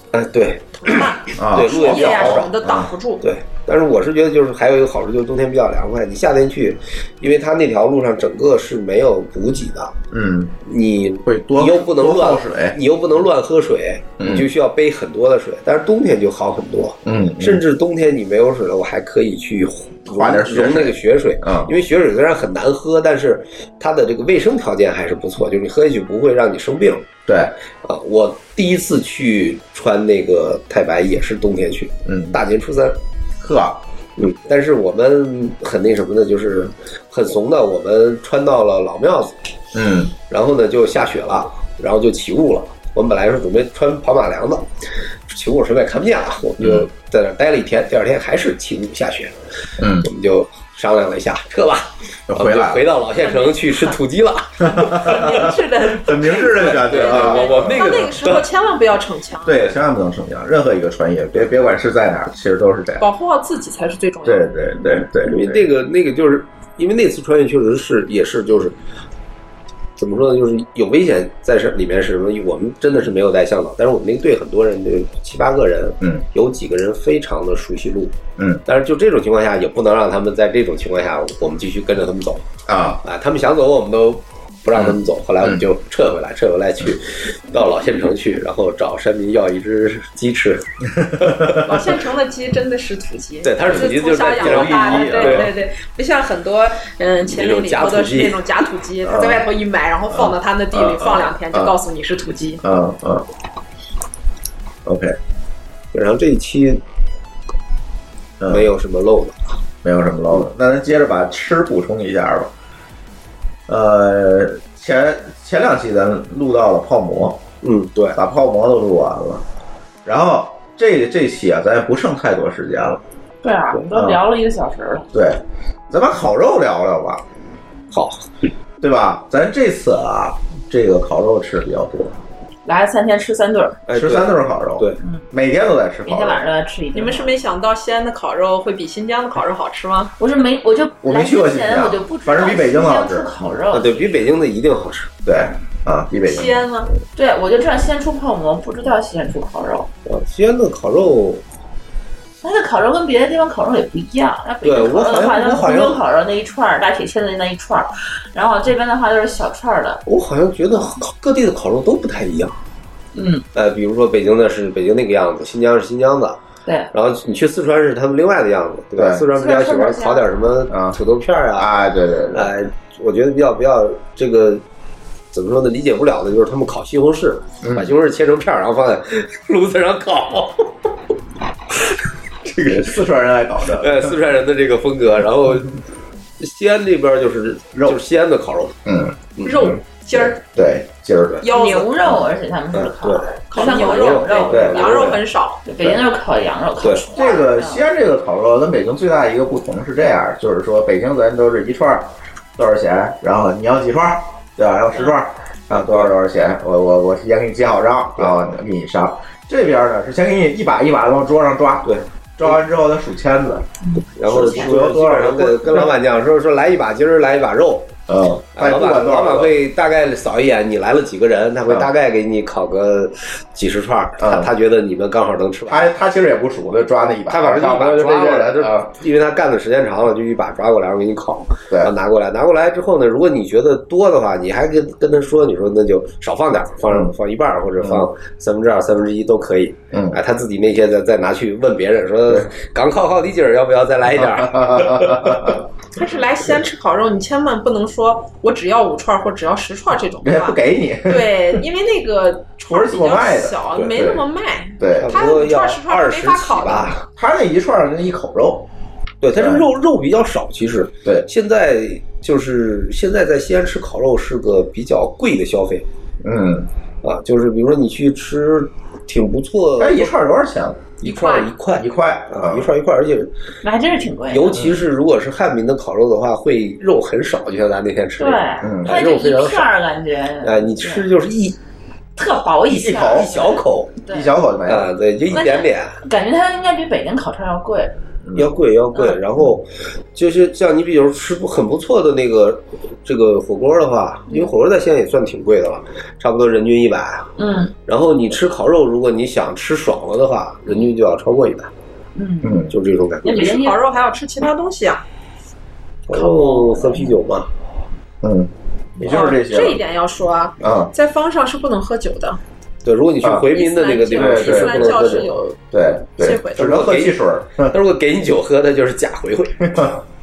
哎，对啊，对，路也比叶较呀好什找嗯么。的挡不住。对，但是我是觉得就是还有一个好处就是冬天比较凉快，你夏天去，因为它那条路上整个是没有补给的，嗯，你会多你又不能多乱泡水，你又不能乱喝水，嗯你就需要背很多的水。但是冬天就好很多，嗯嗯甚至冬天你没有水了，我还可以去融化点雪水融那个雪水，嗯因为雪水虽然很难喝，但是它的这个卫生条件还是不错，就是你喝下去不会让你生病对，啊。我第一次去穿那个太白也是冬天去，嗯，大年初三，呵，嗯，但是我们很那什么的，就是很怂的，我们穿到了老庙子，嗯然后呢就下雪了，然后就起雾了。我们本来是准备穿跑马凉的，起雾实在看不见了，我们就在那儿待了一天。第二天还是起雾下雪，嗯我，们就商量了一下，撤吧，嗯就回来我们就回了，到老县城去吃土鸡了。是的，很明 智的选择啊，我我们到那那个个时候千万不要逞强，对，千万不能逞强，任何一个穿越，别别管是在哪儿，其实都是这样。保护好自己才是最重要对的。对对对，因为对那个那个就是因为那次穿越确实是也是就是怎么说呢，就是有危险在这里面是什么？我们真的是没有带向导，但是我们那个队很多人，就七八个人，嗯，有几个人非常的熟悉路，嗯，但是就这种情况下也不能让他们在这种情况下我们继续跟着他们走啊，啊，他们想走我们都。不让他们走，嗯后来我们就撤回来，撤回来去到老县城去，然后找山民要一只鸡吃。老县城的鸡真的是土鸡，对它是土鸡从小养到大的，就是对对对，不像很多嗯秦岭里头的是那种假土鸡，他在外头一买，然后放到他那地里嗯放两天，嗯就告诉你是土鸡。嗯嗯，OK，然后这一期嗯没有什么漏的，没有什么漏的。那咱接着把吃补充一下吧。呃，前前两期咱录到了泡馍，嗯，对，把泡馍都录完了，然后这这期啊，咱也不剩太多时间了。对啊，我嗯们都聊了一个小时了，对，咱把烤肉聊聊吧，好，对吧？咱这次啊，这个烤肉吃的比较多，来三天吃三顿儿，哎吃对三顿烤肉，对，每天都在吃嗯每烤肉。天晚上都要吃一顿。你们是没想到西安的烤肉会比新疆的烤肉好吃吗？我是没，我就我没去过来之前新疆我就不知道反正比北京好吃嗯新疆出烤啊，肉。对比北京的一定好吃。对啊，比北京西安呢？对，我就知道西安出泡馍，不知道西安出烤肉。啊，西安的烤肉，它的烤肉跟别的地方烤肉也不一样。那北对京我烤肉好像的话，它我好是像溜烤肉那一串儿，大铁签的那一串儿，然后这边的话就是小串儿的。我好像觉得烤各地的烤肉都不太一样。嗯，呃，比如说北京的是北京那个样子，新疆是新疆的，对，然后你去四川是他们另外的样子，对吧？对四川比较喜欢烤点什么土豆片儿啊，啊，对对对，哎，我觉得比较比较这个怎么说呢？理解不了的就是他们烤西红柿，把西红柿切成片儿，然后放在炉子上烤。 这个是四川人爱搞的，呃，四川人的这个风格。然 后西安这边就是肉，就是西安的烤肉，嗯，肉筋儿、对，今儿对，腰子牛肉，而且他们是嗯，对，烤上牛烤肉羊肉，对羊肉很少，对北京都是烤羊肉，烤对，这个西安这个烤肉跟北京最大一个不同是这样，就是说北京咱都是一串儿多少钱，然后你要几串儿，对吧？要十串儿，啊，多少多少钱？我我我提前给你结好账，然后给你上。这边呢是先给你一把一把的往桌上抓，对，抓完之后再数签子，然后数说钱多基多本少上跟跟老板讲说说来一把今儿来一把肉。嗯，哎老不管板多少老个板会大概扫一眼你来了几个人，他会大概给你烤个几十串儿，他他觉得你们刚好能吃完。他他其实也不数，就抓那一把，他把这一一把抓抓过过来，来就就嗯因为他干的时间长了，就一把抓过来，然后给你烤，对然后拿过来，拿过来之后呢，如果你觉得多的话，你还跟跟他说，你说那就少放点儿，放放一半儿或者放三分之二、三分之一都可以。嗯哎，他自己那些再再拿去问别人说，港靠靠地劲儿，要不要再来一点儿？但是来西安吃烤肉，你千万不能说我只要五串儿或者只要十串儿这种，人家对嗯 吧不？给你，对，因为那个串儿比不是这么卖较的小，对没那么卖。对，他五串儿十串儿没法烤的。吧，他那一串儿跟一口肉，对，它这个肉肉比较少，其实对，现在就是现在在西安吃烤肉是个比较贵的消费嗯，啊，就是比如说你去吃挺不错，哎，一串儿多少钱？一块儿一块一块啊，一串一块，而且那还真是挺贵的。尤其是如果是汉民的烤肉的话，会肉很少，就像咱那天吃对的，，它哎这肉非常一片少，儿感觉哎，你吃就是一特薄一一片口儿一，小口，对一小口就没了，啊，对，就一点点。感觉它应该比北京烤串要贵。要贵要贵，嗯然后就是像你，比如吃不很不错的那个这个火锅的话，因为火锅在现在也算挺贵的了，差不多人均一百。嗯然后你吃烤肉，如果你想吃爽了的话，人均就要超过一百，嗯，嗯，就这种感觉。吃烤肉还要吃其他东西啊，然后喝啤酒嘛，嗯，也就是这些哦这一了，点要说啊，啊，在方上是不能喝酒的。对，如果你去回民的那个地方啊吃，是不伊斯能兰喝教是酒有，对对这回，只能喝汽水儿，他如果给你酒喝，那就是假回回。